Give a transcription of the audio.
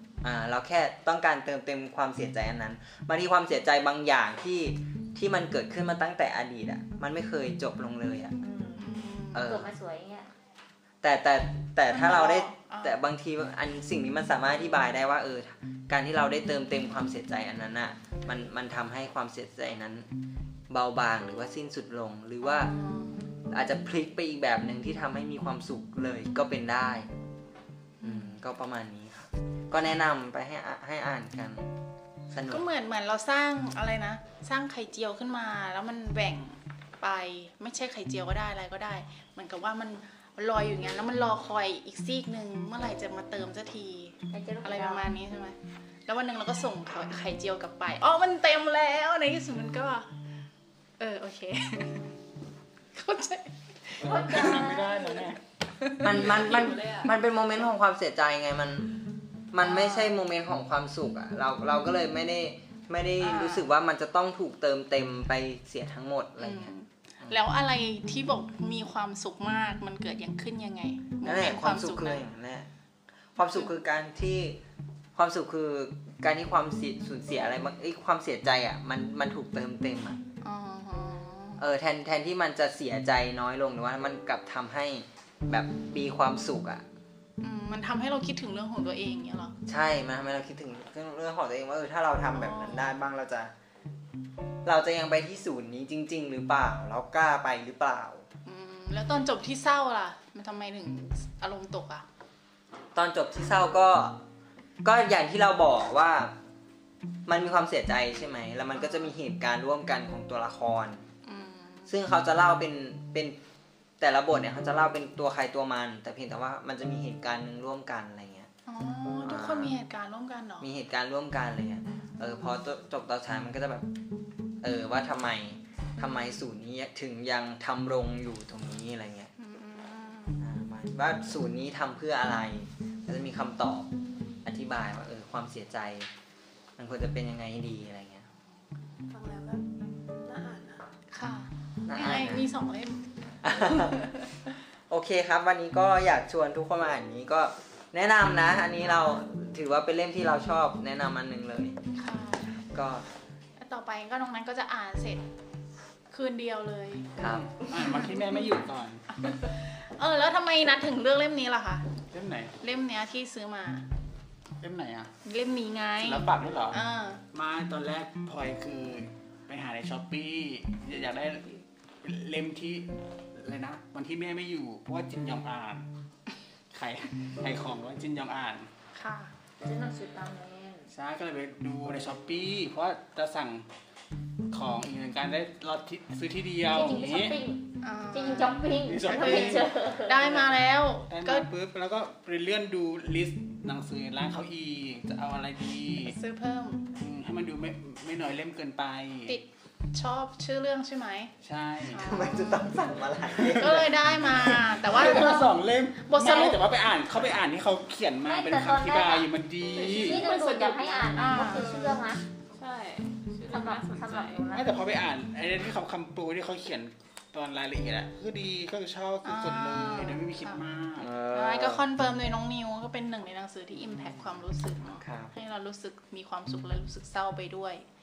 อ่าเราแค่ต้องการเติมเต็มความเสียใจอันนั้นบางทีความเสียใจบางอย่างที่ที่มันเกิดขึ้นมาตั้งแต่อดีตอ่ะมันไม่เคยจบลงเลยอ่ะ เออ เกิดมาสวยอย่างเงี้ย แต่แต่แต่ถ้าเราได้ อ่า แต่บางทีอันสิ่งนี้มันสามารถอธิบายได้ว่าเออการที่เราได้เติมเต็มความเสียใจอันนั้นอ่ะมันมันทำให้ความเสียใจนั้นเบาบางหรือว่าสิ้นสุดลง หรือว่าอาจจะพลิกไปอีกแบบหนึ่งที่ทำให้มีความสุขเลยก็เป็นได้ อืมก็ประมาณนี้ครับก็แนะนำไปให้อ่ะให้อ่านกันสนุก ก็เหมือนเหมือนเราสร้างอะไรนะ สร้างไข่เจียวขึ้นมา แล้วมันแบ่งไปไม่ใช่ไข่เจียวก็ได้อะไรก็ได้ เหมือนกับว่ามันลอยอยูอย่างนั้นแล้วมันรอคอยอีกซีกหนึ่งเมื่อไหร่จะมาเติมสักที อะไรประมาณนี้ใช่ไหมแล้ววันหนึ่งเราก็ส่งไข่ไข่เจียวกลับไปอ๋อมันเต็มแล้วในที่สุดมันก็ เออโอเค เข้าใจ เข้าใจ ไม่ได้แล้วเนี่ย มันมันมัน เลยอะ มันเป็นโมเมนต์ของความเสียใจไงมัน มันไม่ใช่โมเมนต์ของความสุขอ่ะเราเราก็เลยไม่ได้ไม่ได้ อ่ารู้ รู้สึกว่ามันจะต้องถูกเติมเต็มไปเสียทั้งหมดอะไรเงี้ย แล้วอะไรที่บอกมีความสุขมากมันเกิดยังขึ้นยังไง นั่นแหละ เป็ ความสุขคือ นะ อย่างนั้นแหละความสุขคือการที่ความสุขคือการที่ความเสียสูญเสียอะไรบางเอ้ยความเสียใจอ่ะมันมันถูกเติมเต็มอ่ะ อ๋อฮะ เออแทนแทนที่มันจะเสียใจน้อยลงหรือว่ามันกลับทำให้แบบมีความสุขอ่ะ อืมมันทำให้เราคิดถึงเรื่องของตัวเองเนี้ยเหรอ ใช่มันทำให้เราคิดถึงเรื่องเรื่องของตัวเองว่าเออถ้าเราทำแบบนั้นได้บ้างเราจะ เราจะยังไปที่ศูนย์นี้จริง ๆ หรือเปล่า เรากล้าไปหรือเปล่า อืม แล้วตอนจบที่เศร้าล่ะ มันทำไมถึงอารมณ์ตกอ่ะ ตอนจบที่เศร้าก็ ก็อย่างที่เราบอกว่ามันมีความเสียใจใช่ไหม แล้วมันก็จะมีเหตุการณ์ร่วมกันของตัวละคร อืม ซึ่งเขาจะเล่าเป็นเป็นแต่ละบทเนี่ยเขาจะเล่าเป็นตัวใครตัวมัน แต่เพียงแต่ว่ามันจะมีเหตุการณ์หนึ่งร่วมกันอะไรเงี้ย อ๋อ ทุกคนมีเหตุการณ์ร่วมกันเหรอ มีเหตุการณ์ร่วมกันอะไรเงี้ย เออพอจบตอนท้ายมันก็จะแบบ เออว่าทำไมทำไมศูนย์นี้ถึงยังทำรงอยู่ตรงนี้อะไรเงี้ย อืมอืมอืม อ่าว่าว่าศูนย์นี้ทำเพื่ออะไรก็จะมีคำตอบอธิบายว่าเออความเสียใจ มันควรจะเป็นยังไงดีอะไรเงี้ย ฟังแล้วก็น่าอ่านนะ ค่ะ น่า ยัง อ่า ไง นนะ มีสองเล่ม โอเคครับ วันนี้ก็อยากชวนทุกคนมาอ่านนี้ก็แนะนำนะ อันนี้เราถือว่าเป็นเล่มที่เราชอบแนะนำอันหนึ่งเลย ค่ะ ก็ แล้วต่อไปก็น้องนั้นก็จะอ่านเสร็จคืนเดียวเลย ครับ อ่านมาที่แม่ไม่อยู่ก่อน เออ แล้วทำไมนัดถึงเลือกเล่มนี้ล่ะคะ เล่มไหน เล่มเนี้ยที่ซื้อมา เล่มไหนอ่ะ เล่มนี้ไง ศิลปะด้วยเหรอ เออ มาตอนแรกพลอยคือไปหาในช้อปปี้อยากได้เล่มที่อะไรนะวันที่แม่ไม่อยู่ เพราะว่าจินยองอ่าน ใครใครของว่าจินยองอ่าน ค่ะ ซื้อหนังสือตามเล่ม ใช่ก็เลยไปดูในช้อปปี้เพราะว่าจะสั่งของอีกหนึ่งการได้รอดที่ซื้อที่เดียว จ อ ริง ย่างๆไปช้อ นี้ ปปิ้ง อ่า จริงๆช้อปปิ้ง ช้อปปิ้ง ไม่เจอ ได้มาแล้ว ได้ ก็ มาปุ๊บแล้วก็ไปเลื่อนดูลิสต์หนังสือร้านเขาอีกจะเอาอะไรดี ซื้อเพิ่ม อืมให้มันดูไม่ไม่น้อยเล่มเกินไป ติดชอบชื่อเรื่องใช่ไหม ใช่ มันจะต้องสั่งมาหลายเล่ม ก็เลยได้มา แต่ว่า ได้มาสองเล่ม บทสรุป ไม่แต่ว่าไปอ่านเขาไปอ่านที่เขาเขียนมา ไม่ เป็น แต่ต คำ อ อน ธิ แรก บาย อะ มันดี ที่ดูดูดอยากให้อ่าน อ่า ก็คือเชื่อมะ ใช่ชื่อ สำหรั น่า บ สน สำ ใจ หรับหนูนะ ไม่แต่พอไปอ่านไอ้ที่คำคำโปรที่เขาเขียนตอนรายละเอียดอะคือดีก็คือชอบคือสดเลยโดยไม่มีคิดมาก ได้ก็คอนเฟิร์มโดยน้องนิวก็เป็นหนึ่งในหนังสือที่ Impact ความรู้สึกเนาะ ครับ ให้เรารู้สึกมีความสุขและรู้สึกเศร้าไปด้วย